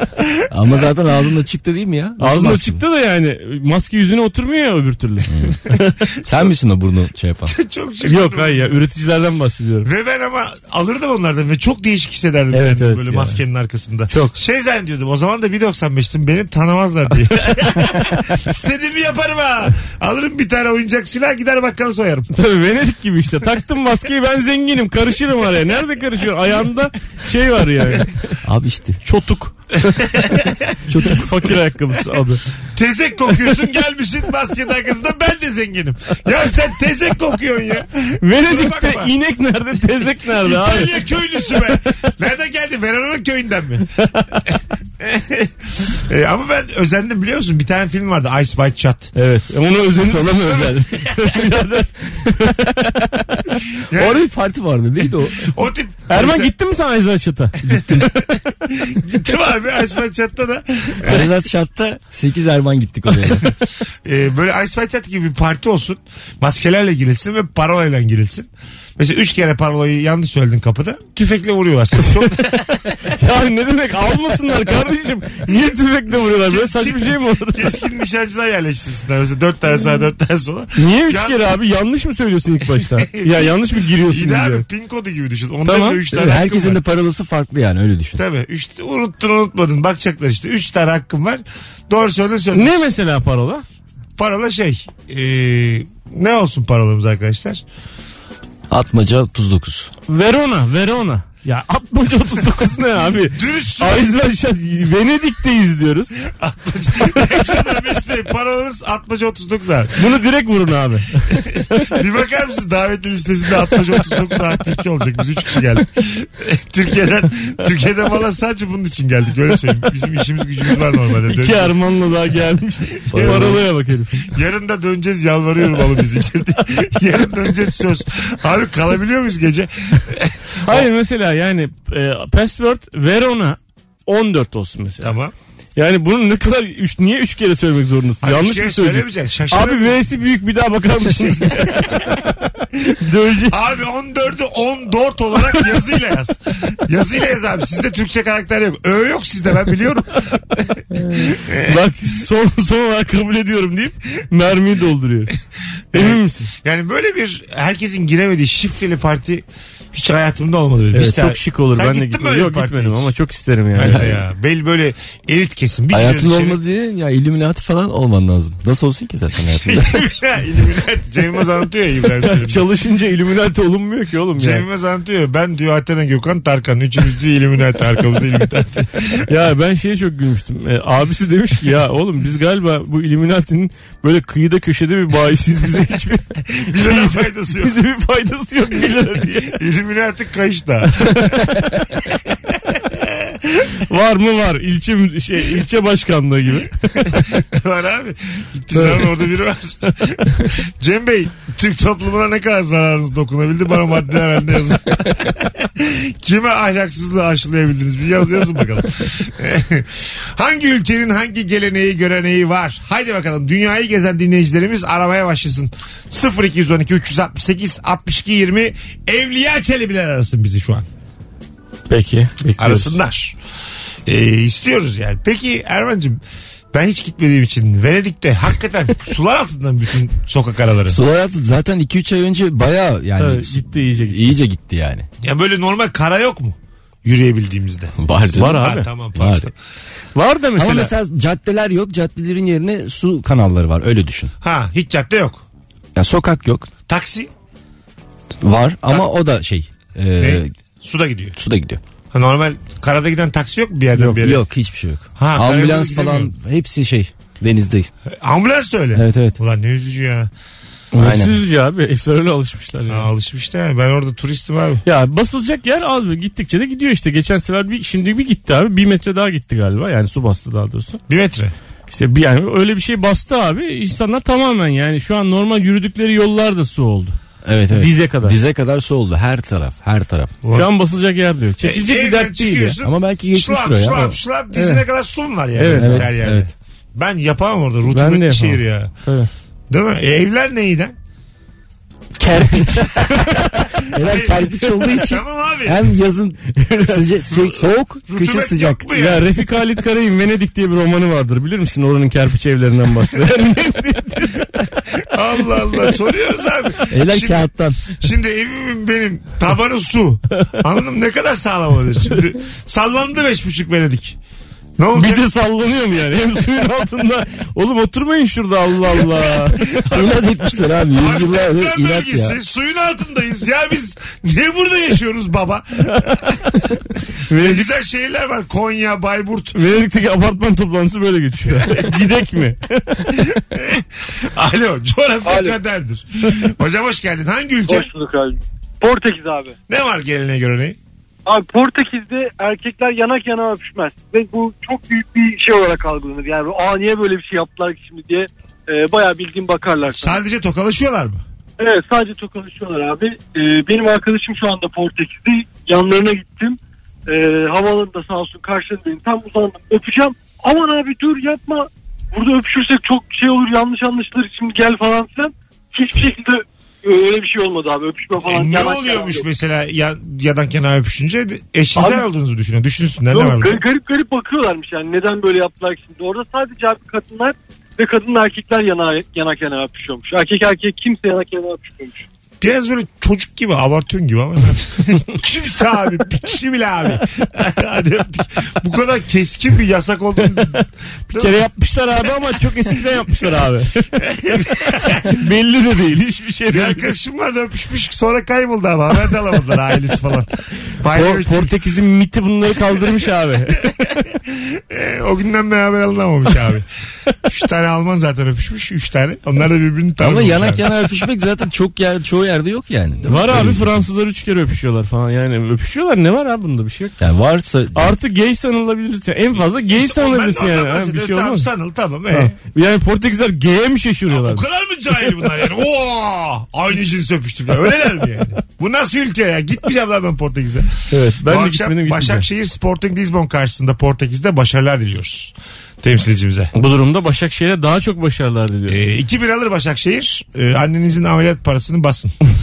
Ama zaten ağzında çıktı değil mi ya? Nasıl Ağzına maske? çıktı da yani maske yüzüne oturmuyor ya öbür türlü. Sen misin o burnu şey yapan? Çok şükür. Yok hayır ya üreticilerden bahsediyorum. Ve ben ama alırdım onlardan ve çok değişik hissederdim Evet, kendimi evet böyle ya. maskenin arkasında. Çok. Şey zannediyordum o zaman da 1.95'tim beni tanımazlar diye. İstediğimi yaparım ha. Alırım bir tane oyuncak silah gider bakkala soyarım. Tabii Venedik gibi işte. Taktım maskeyi ben zenginim. Karışırım araya. Nerede karışıyor? Ayağımda şey var yani. Abi işte. Çotuk. Çotuk fakir ayakkabısı adı. Tezek kokuyorsun gelmişsin maskenin arkasında ben de zenginim. Ya sen tezek kokuyorsun ya. Venedik'te bakma. inek nerede? Tezek nerede abi? İtalya köylüsü be. Nereden geldi? Verona'nın köyünden mi? E, ama ben özendim biliyor musun? Bir tane film vardı Ice White Shot. Evet. Onu özenirsin. Ona mı özel? Birader, Orada bir parti vardı değil mi o? O tip. Erman Mesela- gitti mi sen Ayza Çat'a? Gittim abi Ice White Shot'ta da. Arenat şatta 8 Erman gittik oraya. e, böyle Ice White Chat gibi bir parti olsun. Maskelerle girilsin ve parolayla girilsin. Mesela üç kere parolayı yanlış söyledin kapıda. Tüfekle vuruyorlar seni. Çok Ya ne demek almasınlar kardeşim. Niye tüfekle vuruyorlar? Böyle saçma bir şey mi olur? keskin nişancılar yerleştirsinler. Mesela dört tane sağa dört tane sola. Niye üç Ya- kere abi yanlış mı söylüyorsun ilk başta? Ya yanlış mı giriyorsun İyi de abi diyor. pin kodu gibi düşün. Onda Tamam. da üç tane hakkın Herkesin var. de paralası farklı yani öyle düşün. Tabii. Üç, unuttun unutmadın. Bakacaklar işte. Üç tane hakkım var. Doğru söyle söyle. Ne mesela parola? Parola şey. e, ne olsun parolamız arkadaşlar? Atmaca 39. Verona, Verona. Ya 60 39 ne abi? Dürüst Aizverşen Venedik'teyiz diyoruz. Yaşar Mesut Bey parolanız atmaca 39 abi. Bunu direkt vurun abi. Bir bakar mısınız davetli listesinde atmaca 39 artı 2 olacak. Biz 3 kişi geldik. Türkiye'den Türkiye'den valla sadece bunun için geldik öyle söyleyeyim. Bizim işimiz gücümüz var normalde. İki Döneceğiz. Erman'la daha gelmiş. Paralaya bak herif. Yarın da döneceğiz yalvarıyorum oğlum biz içeride. Yarın döneceğiz söz. Abi kalabiliyor muyuz gece? Hayır mesela yani e, password Verona 14 olsun mesela. Tamam. Yani bunu ne kadar üç, niye 3 kere söylemek zorundasın? Abi üç Yanlış kere şey mı söyleyeceksin? söylemeyeceksin. Şaşırır. Abi Abi, V'si büyük bir daha bakar mısın? Dönecek. abi 14'ü 14 olarak yazıyla yaz. Yazıyla yaz abi. Sizde Türkçe karakter yok. Ö yok sizde ben biliyorum. Bak son, son olarak kabul ediyorum deyip mermiyi dolduruyor. Emin misin? Yani böyle bir herkesin giremediği şifreli parti hiç hayatımda olmadı. benim. Evet, Biz de- çok şık olur. Sen ben gittin de gitmedim. böyle bir Yok partiye gitmedim hiç? ama çok isterim yani. Ben de ya. Belli böyle elit kesim. Bir Hayatında gidiyoruz içeri. olmadı diye ya Illuminati falan olman lazım. Nasıl olsun ki zaten hayatında? İlluminati. Cem Yılmaz anlatıyor ya İbrahim Selim. Çalışınca illuminati olunmuyor ki oğlum Cem ya. Yılmaz anlatıyor. Ben diyor Atene Gökhan Tarkan. Üçümüz diyor İlluminati. Arkamızda İlluminati. Ya ben şeye çok gülmüştüm. E, abisi demiş ki ya oğlum biz galiba bu illuminatinin böyle kıyıda köşede bir bayisiyiz. Bize hiçbir Bize de faydası yok. bize bir faydası yok bir lira diye. İlluminati kayışta. Var mı var. İlçe, şey, ilçe başkanlığı gibi. var abi. Gitti zaman orada biri var. Cem Bey Türk toplumuna ne kadar zararınız dokunabildi bana maddi herhalde yazın. Kime ahlaksızlığı aşılayabildiniz bir yaz yazın bakalım. hangi ülkenin hangi geleneği göreneği var? Haydi bakalım dünyayı gezen dinleyicilerimiz aramaya başlasın. 0212 368 62 20 Evliya Çelebiler arasın bizi şu an. Peki. Arasınlar. Ee, istiyoruz yani. Peki Erman'cığım ben hiç gitmediğim için Venedik'te hakikaten sular altından bütün sokak araları. Sular altı zaten 2-3 ay önce baya yani Evet, gitti iyice gitti. iyice gitti yani. Ya böyle normal kara yok mu? Yürüyebildiğimizde. Var canım. Var abi. Ha, tamam pardon. Var. Var da mesela. Ama mesela caddeler yok. Caddelerin yerine su kanalları var. Öyle düşün. Ha hiç cadde yok. Ya sokak yok. Taksi Var ama o da şey. E, ne? Suda gidiyor. su da gidiyor. Ha, normal karada giden taksi yok mu bir yerden bir yere? Yok hiçbir şey yok. Ha, Ambulans karayolu falan hepsi şey denizde. Ambulans da öyle. Evet, evet. Ulan ne üzücü ya. Aynen. Hepsi üzücü abi. Hepsi öyle alışmışlar. yani. Ha, alışmış da ben orada turistim abi. Ya basılacak yer az. Gittikçe de gidiyor işte. Geçen sefer bir şimdi bir gitti abi. Bir metre daha gitti galiba. Yani su bastı daha doğrusu. Bir metre. İşte bir, yani öyle bir şey bastı abi. İnsanlar tamamen yani şu an normal yürüdükleri yollar da su oldu. Evet evet. Dize kadar. Dize kadar su oldu. Her taraf her taraf. Şu an basılacak yer diyor. Çekilecek bir E, Evden dert değil ya. çıkıyorsun, Ama belki geçmiş Şlap o ya. şlap O- şlap dizine kadar su mu var yani? Evet, her evet, yerde. evet. Ben yapamam orada Ben de rutubetli yapamam. şehir ya. Evet. Değil mi? E, evler neyden? Kerpiç. Evler kerpiç olduğu için tamam abi. hem yazın sıca- şey, soğuk kışın Rutubet sıcak. yok mu ya? Ya Refik Halit Karay'ın Venedik diye bir romanı vardır. Bilir misin oranın kerpiç evlerinden bahsediyor. Allah Allah soruyoruz abi. Evler şimdi, kağıttan. şimdi evimin benim tabanı su. Anladın mı? Ne kadar sağlam olur şimdi. Sallandı beş buçuk Venedik. Ne oldu? bir de sallanıyor mu yani? Hem suyun altında. Oğlum oturmayın şurada Allah Allah. İnat etmişler abi. Yüzyıllardır Deprem inat ya. bölgesi suyun altındayız ya biz niye burada yaşıyoruz baba? ne Venedik, güzel şehirler var Konya, Bayburt. Venedik'teki apartman toplantısı böyle geçiyor. Gidek mi? Alo coğrafya Alo. kaderdir. Hocam hoş geldin. Hangi ülke? Hoş bulduk abi. Portekiz abi. Ne var geleneğe göre ne? Abi Portekiz'de erkekler yanak yana öpüşmez. Ve bu çok büyük bir şey olarak algılanır. Yani aa niye böyle bir şey yaptılar ki şimdi diye e, bayağı bildiğin bakarlar. sana. Sadece tokalaşıyorlar mı? Evet sadece tokalaşıyorlar abi. E, benim arkadaşım şu anda Portekiz'de. Yanlarına gittim. E, havaalanında sağ olsun karşılarındayım. Tam uzandım öpeceğim. Aman abi dur yapma. Burada öpüşürsek çok şey olur yanlış anlaşılır şimdi gel falan filan. Hiçbir şekilde e, öyle bir şey olmadı abi öpüşme falan. E, ne yanak yana oluyormuş yok. mesela ya, yadan kenara öpüşünce? Eşcinsel Abi- olduğunuzu düşünün. Düşünsünler ne Yok, var gar- burada? garip garip bakıyorlarmış yani neden böyle yaptılar ki şimdi. Orada sadece abi kadınlar ve kadın erkekler yana, yanak yana öpüşüyormuş. Erkek erkek kimse yanak yana öpüşmüyormuş. Biraz böyle çocuk gibi abartıyorsun gibi ama. Kimse abi. Bir kişi bile abi. Hadi öptük. Bu kadar keskin bir yasak olduğunu Bir kere yapmışlar abi ama çok eskiden yapmışlar abi. Belli de değil hiçbir şey Bir değil. arkadaşım vardı öpüşmüş sonra kayboldu ama haber de alamadılar ailesi falan. Bayram Por- için, Portekiz'in miti bunları kaldırmış abi. e, o günden beraber alınamamış abi. Üç tane Alman zaten öpüşmüş. Üç tane. Onlar da birbirini Ama tanımamış. yanak abi. yana öpüşmek zaten çok yer, çoğu yerde yok yani. Değil mi? Var Böyle abi bir- Fransızlar üç kere öpüşüyorlar falan yani öpüşüyorlar ne var abi bunda bir şey yok. Yani varsa Artı gay sanılabilirsin. En fazla gay sanılabilirsin Ben de yani. ondan Ha, bir bahsediyorum. şey Tamam olmaz. sanıl tamam. Ha. E. Yani Portekizler gay'e mi O şaşırıyorlar? kadar mı cahil bunlar yani? Oo, aynı cins öpüştüm. Ya. Öyleler mi yani? Bu nasıl ülke ya? Gitmeyeceğim lan ben Portekiz'e. Evet ben Bu de akşam gitmedim gitmeyeceğim. Başakşehir Sporting Lisbon karşısında Portekiz'de başarılar diliyoruz. Temsilcimize. Bu durumda Başakşehir'e daha çok başarılar diliyorum. E, 2000 alır Başakşehir. E, annenizin ameliyat parasını basın.